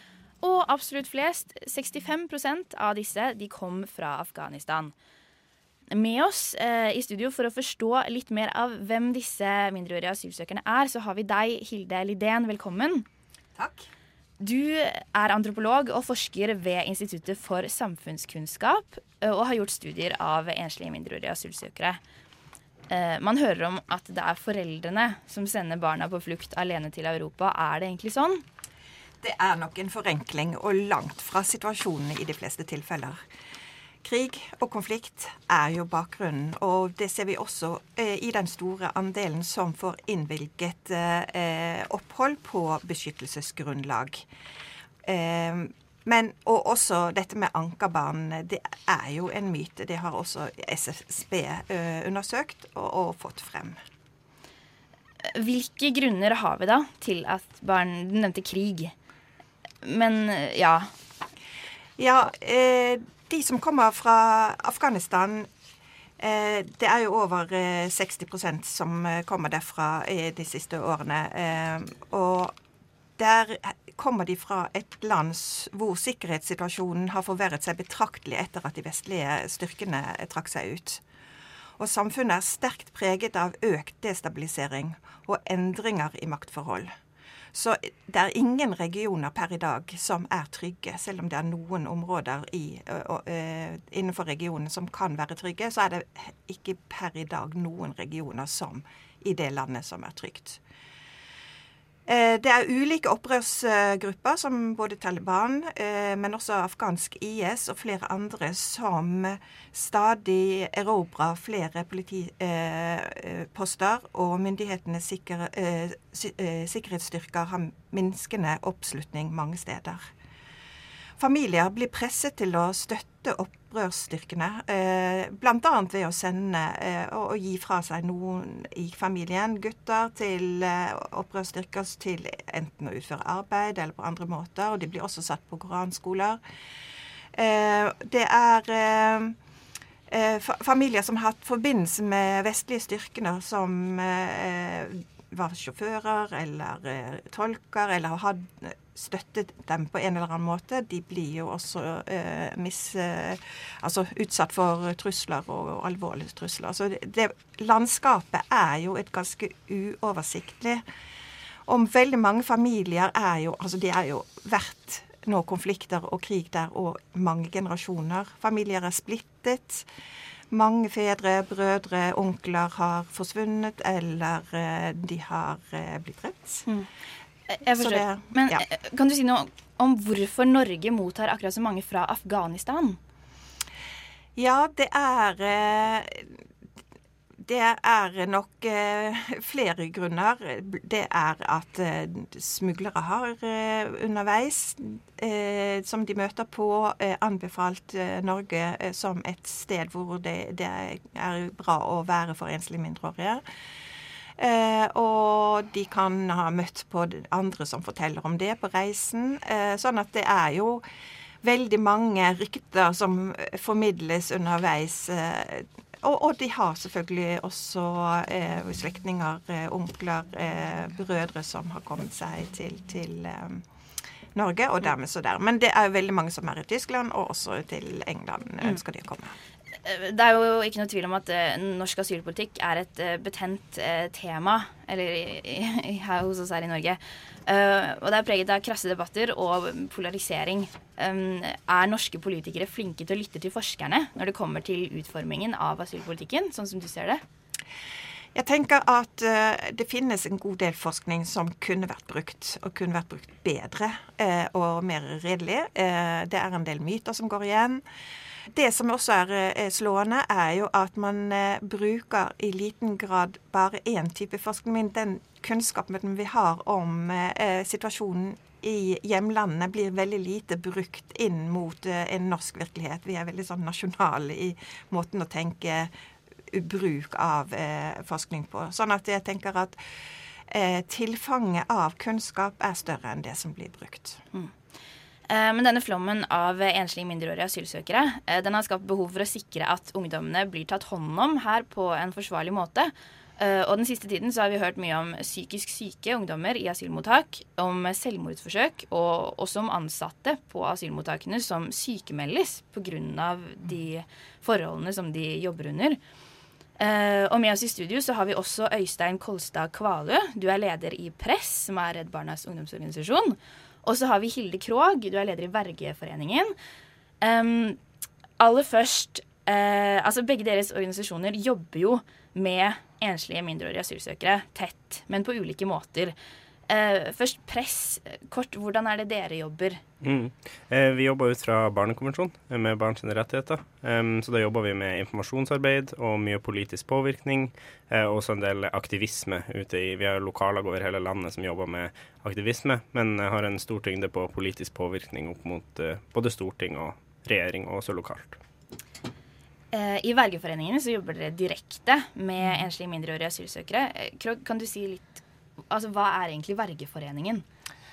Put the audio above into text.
Og absolutt flest, 65% av disse, de kom fra Afghanistan. Med oss eh, i studio for å forstå litt mer av hvem disse mindreårige asylsøkerne er, så har vi deg, Hilde Lidén. Velkommen. Takk. Du er antropolog og forsker ved Instituttet for samfunnskunnskap eh, og har gjort studier av enslige mindreårige asylsøkere. Eh, man hører om at det er foreldrene som sender barna på flukt alene til Europa. Er det egentlig sånn? Det er nok en forenkling, og langt fra situasjonen i de fleste tilfeller. Krig og konflikt er jo bakgrunnen, og det ser vi også eh, i den store andelen som får innvilget eh, opphold på beskyttelsesgrunnlag. Eh, men, og også dette med ankerbarn, det er jo en myte. Det har også SSB undersøkt og, og, fått frem. Hvilke grunner har vi da til at barn Du nevnte krig. Men ja. Ja, eh, de som kommer fra Afghanistan eh, det er jo over 60% som kommer derfra de siste årene. Og der kommer de fra et land hvor sikkerhetssituasjonen har forverret seg betraktelig etter at de vestlige styrkene trakk seg ut. Og samfunnet er sterkt preget av økt destabilisering og endringer i maktforhold. Så det er ingen regioner per i dag som er trygge. Selv om det er noen områder i, uh, uh, innenfor regionen som kan være trygge, så er det ikke per i dag noen regioner som i det landet som er trygt. Eh, det er ulike opprørsgrupper, som både Taliban, eh, men også afghansk IS og flere andre, som stadig erobrer flere politiposter, og myndighetenes sikkerhetsstyrker har minskende oppslutning mange steder. Familier blir presset til å støtte opprørsstyrkene, eh, bl.a. ved å sende eh, og, gi fra seg noen i familien, gutter, til eh, opprørsstyrker til enten å utføre arbeid eller på andre måter. Og de blir også satt på koranskoler. det er familier som har hatt forbindelse med vestlige styrkene, som var sjåfører eller eh, tolker eller har støttet dem på en eller annen måte, de blir jo også eh, mis, eh, altså utsatt for trusler og, og alvorlige trusler. Så det, det, landskapet er jo et ganske uoversiktlig. Om veldig mange familier er jo Altså de er jo verdt nå konflikter og krig der og mange generasjoner. Familier er splittet. Mange fedre, brødre, onkler har forsvunnet, eller eh, de har eh, blitt drept. Mm. Jeg forstår. Det, Men ja. Eh, kan du si noe om hvorfor Norge mottar akkurat så mange fra Afghanistan? Ja, det er det er nok eh, flere grunner. Det er at eh, smuglere har eh, underveis, eh, som de møter på, eh, anbefalt eh, Norge som et sted hvor det, det, er bra å være for enslige mindreårige. og de kan ha møtt på andre som forteller om det på reisen. sånn at det er jo veldig mange rykter som formidles underveis og, og, de har selvfølgelig også eh, slektninger, eh, onkler, eh, brødre som har kommet seg til, til eh, Norge, og dermed så der. Men det er jo veldig mange som er i Tyskland, og også til England mm. ønsker de å komme. Eh, det er jo ikke noe tvil om at uh, norsk asylpolitikk er et uh, betent uh, tema eller her hos oss her i Norge. Og det er preget av krasse debatter og polarisering. Er norske politikere flinke til å lytte til forskerne når det kommer til utformingen av asylpolitikken, sånn som du ser det? Jeg tenker at uh, det finnes en god del forskning som kunne vært brukt, og kunne vært brukt bedre uh, og mer redelig. Det er en del myter som går igjen. Det som også er, slående, er jo at man eh, bruker i liten grad bare én type forskning. Men den kunnskapen vi har om eh, situasjonen i hjemlandene, blir veldig lite brukt inn mot eh, en norsk virkelighet. Vi er veldig sånn nasjonale i måten å tenke bruk av eh, forskning på. Sånn at jeg tenker at tilfanget av kunnskap er større enn det som blir brukt. Mm. Men denne flommen av enslige mindreårige asylsøkere den har skapt behov for å sikre at ungdommene blir tatt hånd om her på en forsvarlig måte. Uh, og den siste tiden så har vi hørt mye om psykisk syke ungdommer i asylmottak, om selvmordsforsøk, og også om ansatte på asylmottakene som sykemeldes pga. de forholdene som de jobber under. Uh, og med oss i studio så har vi også Øystein Kolstad Kvalø. Du er leder i Press, som er Redd Barnas ungdomsorganisasjon. Og så har vi Hilde Krogh, du er leder i Vergeforeningen. Um, aller først uh, Altså, begge deres organisasjoner jobber jo med enslige mindreårige asylsøkere tett, men på ulike måter. Uh, først press. Kort, hvordan er det dere jobber? Mm. Eh, vi jobber ut fra Barnekonvensjonen eh, med barns rettigheter. Um, så da jobber vi med informasjonsarbeid og mye politisk påvirkning. Eh, og også en del aktivisme ute i Vi har lokallag over hele landet som jobber med aktivisme, men har en stor tyngde på politisk påvirkning opp mot uh, både storting og regjering, og også lokalt. Eh, I Vergeforeningen så jobber dere direkte med mm. enslige mindreårige asylsøkere. Eh, kan du si litt Altså, hva er egentlig Vergeforeningen?